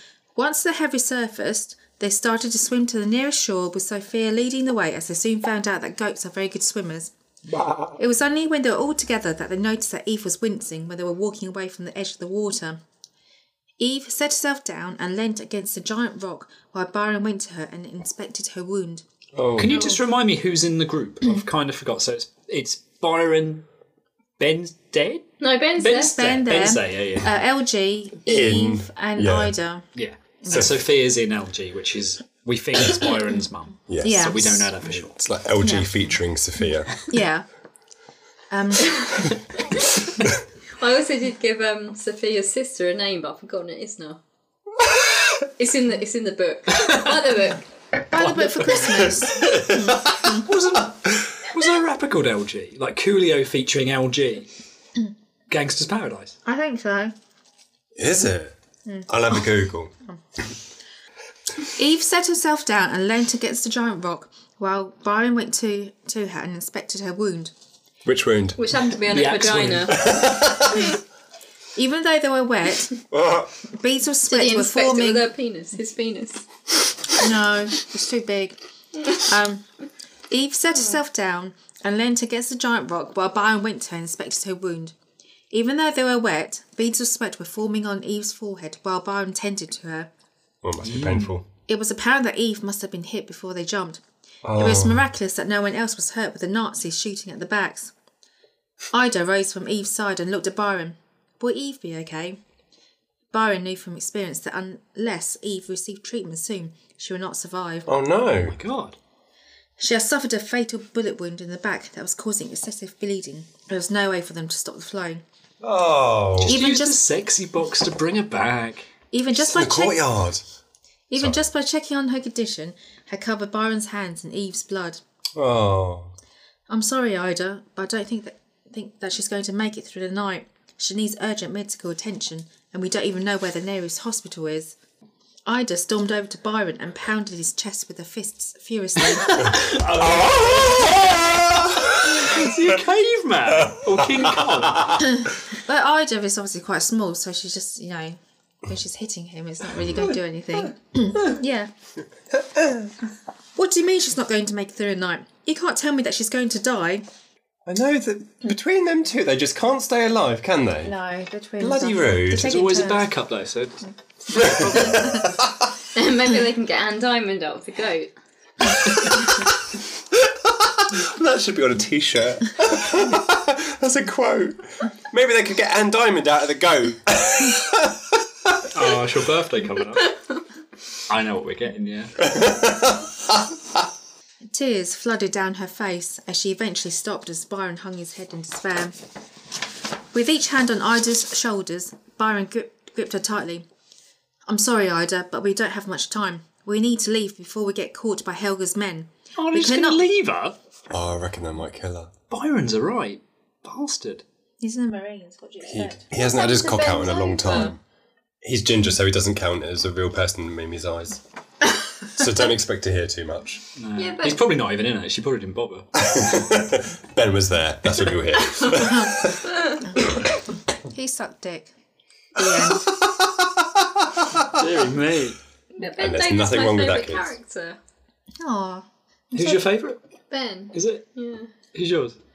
Once the heavy surfaced, they started to swim to the nearest shore with Sophia leading the way as they soon found out that goats are very good swimmers. It was only when they were all together that they noticed that Eve was wincing when they were walking away from the edge of the water. Eve set herself down and leant against a giant rock while Byron went to her and inspected her wound. Oh, Can you just remind me who's in the group? Mm-hmm. I've kind of forgot. So it's it's Byron, Ben, dead. No, Ben's there. Ben's Ben there. Ben's there. Yeah, yeah, Uh, LG, In. Eve, and Yeah. Ida. yeah. So Sophia's in LG, which is we think is Byron's mum. yes. Yeah. So we don't know that for sure. It's like LG Yeah. featuring Sophia. Yeah. Um, I also did give um, Sophia's sister a name, but I've forgotten it is now. it's in the it's in the book. By the book. buy the book for Christmas. Wasn't was there a rapper called LG? Like Coolio featuring LG, Gangsters Paradise. I think so. Is it? Mm. I'll have a Google. Eve set herself down and leant against a giant rock while Byron went to, to her and inspected her wound. Which wound? Which happened to be on The her axe vagina. Even though they were wet, Ah, beads of Did sweat he were inspect it forming. with her penis? His penis. No, it's too big. Um, Eve set herself down and leant against the giant rock while Byron went to her and inspected her wound. Even though they were wet, beads of sweat were forming on Eve's forehead while Byron tended to her. well, it must be painful. It was apparent that Eve must have been hit before they jumped. It Oh. was miraculous that no one else was hurt with the Nazis shooting at the backs. Ida rose from Eve's side and looked at Byron. Will Eve be okay? Byron knew from experience that unless Eve received treatment soon, she would not survive. Oh no. God. She had suffered a fatal bullet wound in the back that was causing excessive bleeding. There was no way for them to stop the flow. Oh. Even Use the just, sexy box to bring her back. even just Just in by the check, courtyard. even just by checking on her condition, had covered Byron's hands and Eve's blood. Oh. I'm sorry, Ida, but I don't think that think that she's going to make it through the night. She needs urgent medical attention, and we don't even know where the nearest hospital is. Ida stormed over to Byron and pounded his chest with her fists furiously. Is he a caveman or King Kong? but Ida is obviously quite small, so she's just you know when she's hitting him, it's not really going to do anything. yeah. What do you mean she's not going to make it through the night? You can't tell me that she's going to die. I know that between them two, they just can't stay alive, can they? No, the twins. Bloody rude. They're There's It's taking always a turns. backup though. So it's- Maybe they can get Anne Diamond out of the goat. That should be on a t-shirt. That's a quote. Maybe they could get Anne Diamond out of the goat. oh, it's your birthday coming up. I know what we're getting. Yeah. Tears flooded down her face as she eventually stopped as Byron hung his head in despair. With each hand on Ida's shoulders, Byron gripped, gripped her tightly. I'm sorry, Ida, but we don't have much time. We need to leave before we get caught by Helga's men. Oh, We he's going to cannot- leave her. Oh, I reckon they might kill her. Byron's alright. Bastard. He's in the Marines, what do you He, expect? he hasn't had his to cock out in a bend long over? time. He's ginger, so he doesn't count as a real person in Mimi's eyes. so don't expect to hear too much. Yeah, He's but probably not even in it. She probably didn't bother. Ben was there. That's what you'll hear. He sucked dick. The end. Dear me. Ben there's Davis nothing my wrong with favourite that, kids. character. Aw. Who's your favourite? Ben. Is it? Yeah. Who's yours?